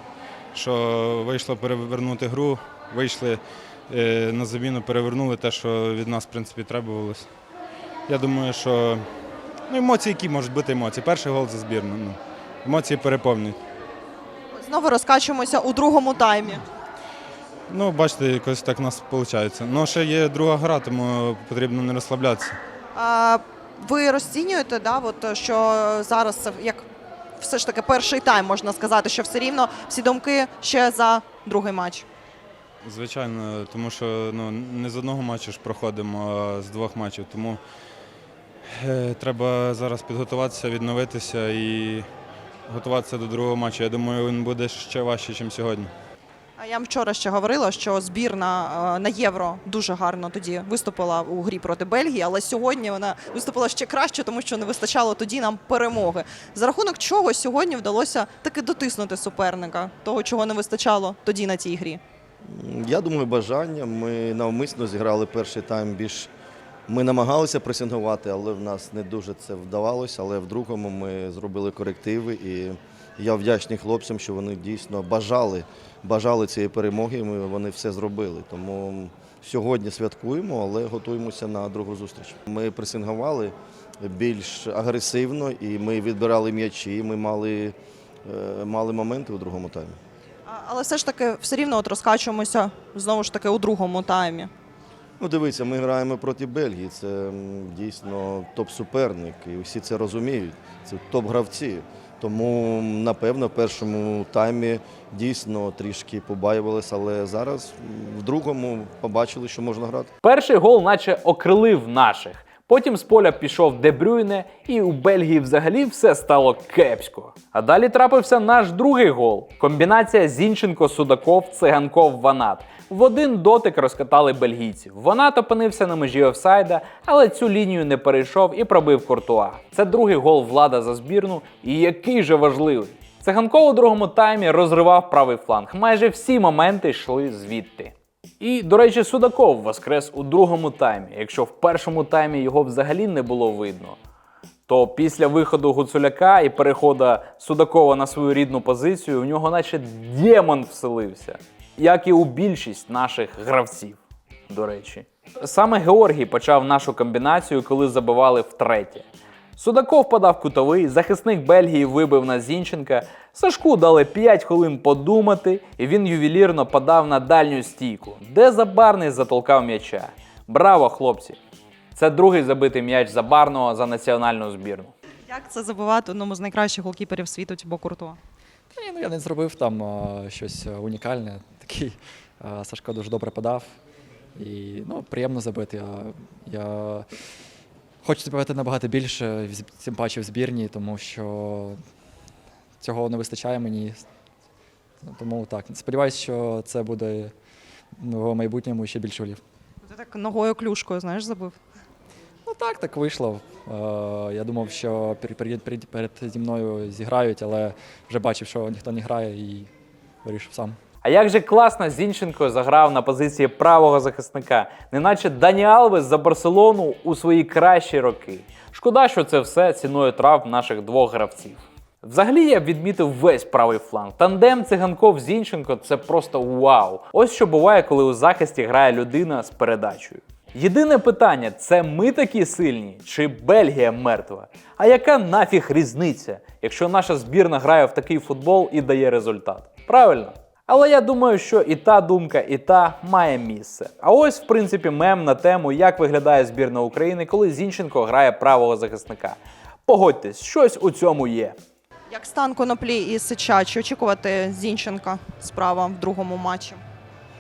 що вийшло перевернути гру, вийшли е, на заміну, перевернули те, що від нас, в принципі, требувалось. Я думаю, що ну, емоції, які можуть бути емоції. Перший гол за збірну. Ну, емоції переповнюють. Знову розкачуємося у другому таймі. Ну, бачите, якось так у нас виходить. Ну, ще є друга гра, тому потрібно не розслаблятися. А, ви розцінюєте, да, от, що зараз як все ж таки перший тайм, можна сказати, що все рівно всі думки ще за другий матч. Звичайно, тому що ну, не з одного матчу ж проходимо, а з двох матчів. Тому е, треба зараз підготуватися, відновитися і готуватися до другого матчу. Я думаю, він буде ще важче, ніж сьогодні. Я вчора ще говорила, що збірна е, на євро дуже гарно тоді виступила у грі проти Бельгії, але сьогодні вона виступила ще краще, тому що не вистачало тоді нам перемоги. За рахунок чого сьогодні вдалося таки дотиснути суперника, того, чого не вистачало тоді на тій грі. Я думаю, бажання. Ми навмисно зіграли перший тайм більш. Ми намагалися пресингувати, але в нас не дуже це вдавалося. Але в другому ми зробили корективи, і я вдячний хлопцям, що вони дійсно бажали, бажали цієї перемоги. і Ми вони все зробили. Тому сьогодні святкуємо, але готуємося на другу зустріч. Ми пресингували більш агресивно, і ми відбирали м'ячі. Ми мали, е, мали моменти у другому таймі. Але все ж таки все рівно от розкачуємося знову ж таки у другому таймі. Ну, дивіться, ми граємо проти Бельгії. Це дійсно топ-суперник, і всі це розуміють. Це топ-гравці. Тому, напевно, в першому таймі дійсно трішки побаювалися, але зараз в другому побачили, що можна грати. Перший гол наче окрилив наших. Потім з поля пішов Де Брюйне, і у Бельгії взагалі все стало кепсько. А далі трапився наш другий гол. Комбінація Зінченко-Судаков, Циганков, Ванат. В один дотик розкатали бельгійців. Ванат опинився на межі офсайда, але цю лінію не перейшов і пробив Куртуа. Це другий гол влада за збірну, і який же важливий. Циганков у другому таймі розривав правий фланг. Майже всі моменти йшли звідти. І, до речі, Судаков воскрес у другому таймі. Якщо в першому таймі його взагалі не було видно, то після виходу Гуцуляка і переходу Судакова на свою рідну позицію, у нього наче демон вселився, як і у більшість наших гравців. До речі, саме Георгій почав нашу комбінацію, коли забивали втретє. Судаков подав кутовий, захисник Бельгії вибив на Зінченка. Сашку дали 5 хвилин подумати, і він ювелірно подав на дальню стійку, де Забарний затолкав м'яча. Браво, хлопці! Це другий забитий м'яч Забарного за національну збірну. Як це забивати одному з найкращих голкіперів світу Тібо Куртуа? Та ні, ну, я не зробив там а, щось е, унікальне. Такий а, Сашко дуже добре подав. І ну, приємно забити. А, я хочу забивати набагато більше, тим паче в збірні, тому що цього не вистачає мені. Тому так, сподіваюся, що це буде в майбутньому ще більше голів. Ти так ногою клюшкою, знаєш, забив. Ну так, так вийшло. Е, я думав, що перед зі мною зіграють, але вже бачив, що ніхто не грає і вирішив сам. А як же класно Зінченко заграв на позиції правого захисника, неначе Дані Алвес за Барселону у свої кращі роки. Шкода, що це все ціною трав наших двох гравців. Взагалі я б відмітив весь правий фланг. Тандем циганков Зінченко це просто вау. Ось що буває, коли у захисті грає людина з передачею. Єдине питання: це ми такі сильні, чи Бельгія мертва? А яка нафіг різниця, якщо наша збірна грає в такий футбол і дає результат? Правильно? Але я думаю, що і та думка, і та має місце. А ось, в принципі, мем на тему, як виглядає збірна України, коли Зінченко грає правого захисника. Погодьтесь, щось у цьому є. Як стан коноплі і Сича, чи очікувати Зінченка справа в другому матчі?